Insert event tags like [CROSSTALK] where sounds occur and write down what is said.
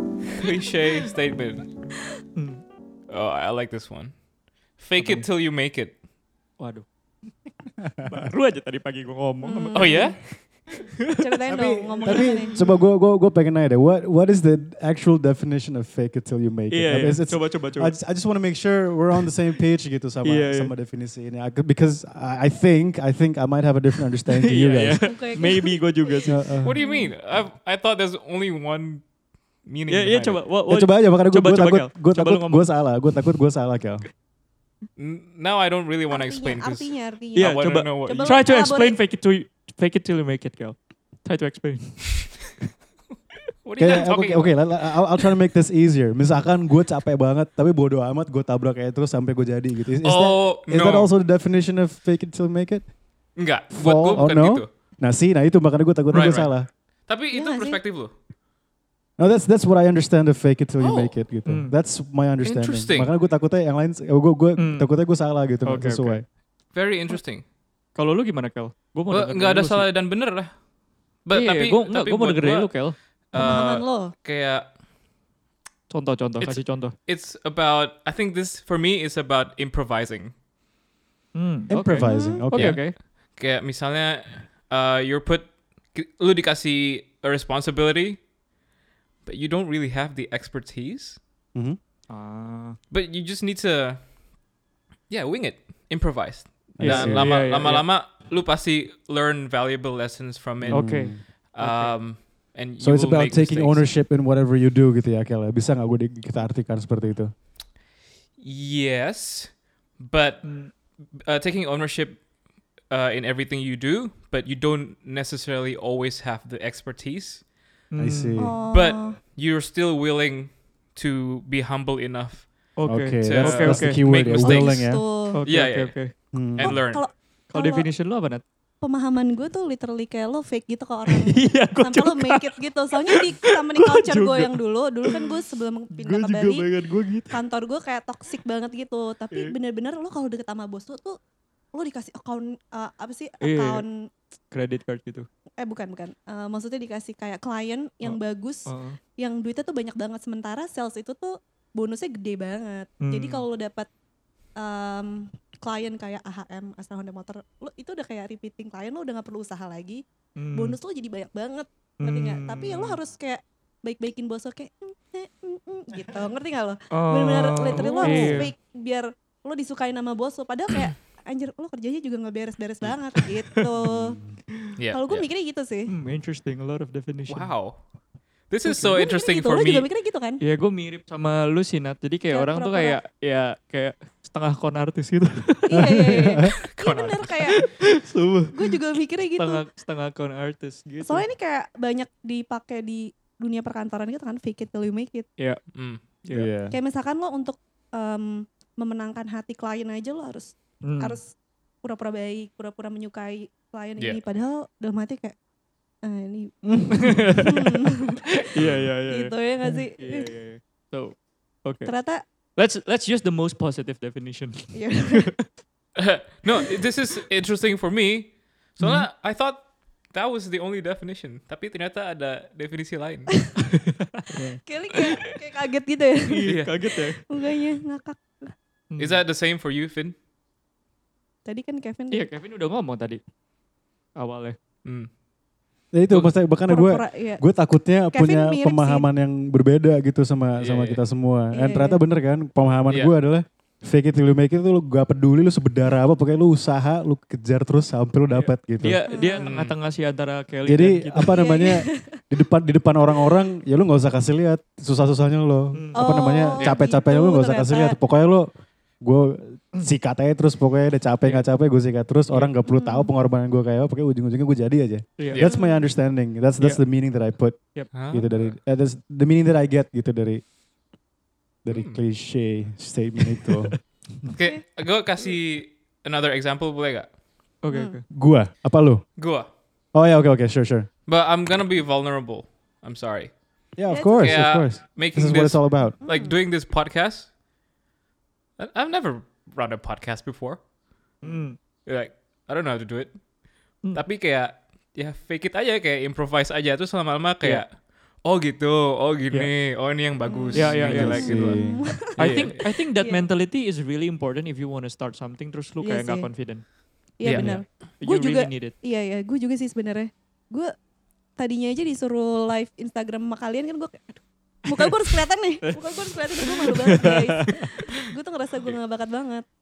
cliche statement. Hmm. Oh, I like this one. Fake it till you make it. Waduh. Baru aja tadi pagi gue ngomong. sama- Oh ya? Ceritain dong ngomong apa nih? Tapi coba gue gue gue pengen nanya deh. What what is the actual definition of fake it till you make it? Iya, Tapi iya. it's- it's- coba coba coba. I just, I just want to make sure we're on the same page gitu sama Iya, iya. sama definisi ini. I could- because I, I think I think I might have a different [LAUGHS] understanding to Iya, you iya. guys. Oke, oke. Maybe gue juga sih. Uh, uh. What do you mean? I I thought there's only one meaning. Ya ya behind coba. it. What, Ya, what- coba aja makanya gue coba, coba, takut Kel. Coba gue lu takut ngomong. gue salah gue takut gue salah [LAUGHS] Kel. N- Now I don't really want to explain Artinya, because artinya, artinya. Iya, I want coba. to know what Coba you- lu- Try to Elaborate. explain fake it to fake it till you make it, Kel. Try to explain. What are you guys Kayak talking oke oke la- la- I'll, I'll try to make this easier. Misalkan gue capek banget tapi bodo amat gue tabrak kayak terus sampai gue jadi gitu. Is, is about? Oh, that, is no. that also the definition of fake it till make it? Enggak, buat gue Fall? Oh, bukan no? gitu. Nah sih, nah itu makanya gue takutnya Right, gue right. salah. Tapi Iya itu nggak sih? perspektif lo. No, that's that's what I understand of fake it till you Oh. make it gitu. Hmm. That's my understanding. Interesting. Makanya gue takutnya yang lain, gue gue Hmm. takutnya gue salah gitu nggak Oke, oke. sesuai. Very interesting. Kalau lu gimana, Kel? Gue mau Well, dengerin Enggak ada dulu sih. salah dan bener lah. But, Iya, tapi gua, enggak, tapi gua mau buat dengerin gua, lu, Kel. eh, Pemahaman lo. kayak Contoh, contoh, It's- kasih contoh. it's about I think this for me is about improvising. Hmm, oke. Improvising, oke. Oke, Yeah. oke. Kayak misalnya uh, you're put ki- lu dikasih a responsibility but you don't really have the expertise, Mhm. Ah. but you just need to yeah, wing it. Improvise. I Dan see. Iya, lama iya, lama-lama lu pasti learn valuable lessons from it. Oke. Um and Mm-hmm. So you it's will make about taking mistakes. ownership in whatever you do gitu ya Kel. Bisa nggak gue di- kita artikan seperti itu? Yes, but Hmm. uh, taking ownership uh, in everything you do, but you don't necessarily always have the expertise. hmm, I Uh, see. ah, Oh. But you're still willing to be humble enough. Oke. Oke, So, that's, oke, that's oke. the keyword Make ya, mistakes. willing ya. Tuh. Oke, Iya, oke, iya. oke. Hmm. And Oh, learn. gitu. Kalau Kalau Kalau- definition lu apa, Nat? pemahaman gue tuh literally kayak lo fake gitu ke orang. [LAUGHS] Iya, gue Sampai lo [LAUGHS] make it gitu. Soalnya di company Gua culture gue juga. yang dulu, dulu kan gue sebelum Gue pindah ke juga Bali, pengen gue gitu. kantor gue kayak toxic banget gitu Iya. tapi bener-bener lo kalau deket sama bos lo tuh lo dikasih account eh, apa sih Iya. account Credit card gitu. eh bukan bukan Eh, maksudnya dikasih kayak klien yang Oh. bagus Oh. yang duitnya tuh banyak banget sementara sales itu tuh bonusnya gede banget jadi Hmm. kalau lo dapat em, klien kayak AHM Astra Honda Motor lo itu udah kayak repeating klien lo udah nggak perlu usaha lagi Hmm. bonus lo jadi banyak banget ngerti nggak Hmm. tapi ya lo harus kayak baik-baikin bos lo kayak "Mm, eh, mm, mm," gitu ngerti nggak lo Oh, benar-benar literally lo harus iya. fake biar lo disukain sama bos lo padahal [COUGHS] kayak anjir lo kerjanya juga nggak beres-beres banget gitu Hmm. Yeah. kalau gue yeah. mikirnya gitu sih Hmm, interesting, a lot of definition. wow, this is so Oke. Gua mikirnya interesting gitu. for lo juga me. mikirnya gitu [LAUGHS] kan Ya gue mirip sama lu sih Nat. Jadi kayak Kayak orang tuh pura-pura. kayak ya kayak setengah con artis gitu. [LAUGHS] iya iya iya iya Konon. bener kayak Sumpah. gue juga mikirnya gitu setengah setengah con artis gitu. soalnya ini kayak banyak dipakai di dunia perkantoran gitu kan fake it till you make it Mm. Iya. Iya. kayak misalkan lo untuk em, memenangkan hati klien aja lo harus Hmm. harus pura-pura baik, pura-pura menyukai klien Yeah. ini. Padahal dalam hati kayak, ah, ini Hmm. [LAUGHS] Iya iya iya. gitu ya nggak sih? Iya iya. iya. So, okay. Ternyata, Let's let's use the most positive definition. [LAUGHS] ya, Mm. [LAUGHS] no, this is interesting for me. So I thought that was the only definition. Tapi ternyata ada definisi lain. [LAUGHS] kayaknya kayak, kayak kaget gitu ya. Iya. Kaget ya. Mukanya ngakak. Hmm. Is that the same for you, Finn? Tadi kan Kevin Iya, Kevin udah ngomong tadi. Awalnya. Mm. Ya itu maksudnya makanya gue pura-pura, iya. gue takutnya Kevin punya mirip sih. pemahaman yang berbeda gitu sama Iya, sama iya. kita semua. Iya, Dan ternyata iya. bener kan pemahaman Iya. gue adalah fake it till you make it tuh lu gak peduli lu sebedara apa pokoknya lu usaha lu kejar terus sampai Iya. lu dapat gitu. Dia dia Hmm. tengah-tengah sih antara Kelly Jadi dan um, gitu. kita. apa Iya, namanya di depan di depan orang-orang ya lu nggak usah kasih lihat susah-susahnya lo. Hmm. Apa Oh, namanya capek-capeknya lu gitu nggak usah kasih lihat. ternyata. Pokoknya lu gue sikat aja terus pokoknya udah capek nggak capek gue sikat terus Iya. orang nggak Hmm. perlu tahu pengorbanan gue kayak apa pokoknya ujung-ujungnya gue jadi aja. Iya. That's my understanding. That's that's Iya. the meaning that I put Huh? gitu dari eh, that's the meaning that I get gitu dari dari Hmm. cliche statement itu. [LAUGHS] Oke, gue kasih another example boleh gak? Oke Hmm. oke. gua apa lu? Gua. Oh ya oke oke sure sure. But I'm gonna be vulnerable. I'm sorry. Yeah of That's course okay. of course. Making This is this, what it's all about. like doing this podcast. I- I've never run a podcast before. Hmm. Like I don't know how to do it. Hmm. Tapi kayak ya fake it aja kayak improvise aja terus lama-lama kayak Oh gitu, oh gini, oh ini yang bagus, Ya, ya, ini ya. jelek gitu. Sih. Hmm. I Iya. think I think that Iya. mentality is really important if you want to start something terus lu Iya kayak nggak sih. confident. Iya Iya. benar. You Gua juga- really need it. Iya ya, gue juga sih sebenarnya. Gue tadinya aja disuruh live Instagram sama kalian kan gue kayak, aduh, muka gue harus kelihatan [LAUGHS] nih. Muka gue harus kelihatan, gue malu banget guys. Gue tuh ngerasa gue gak bakat banget.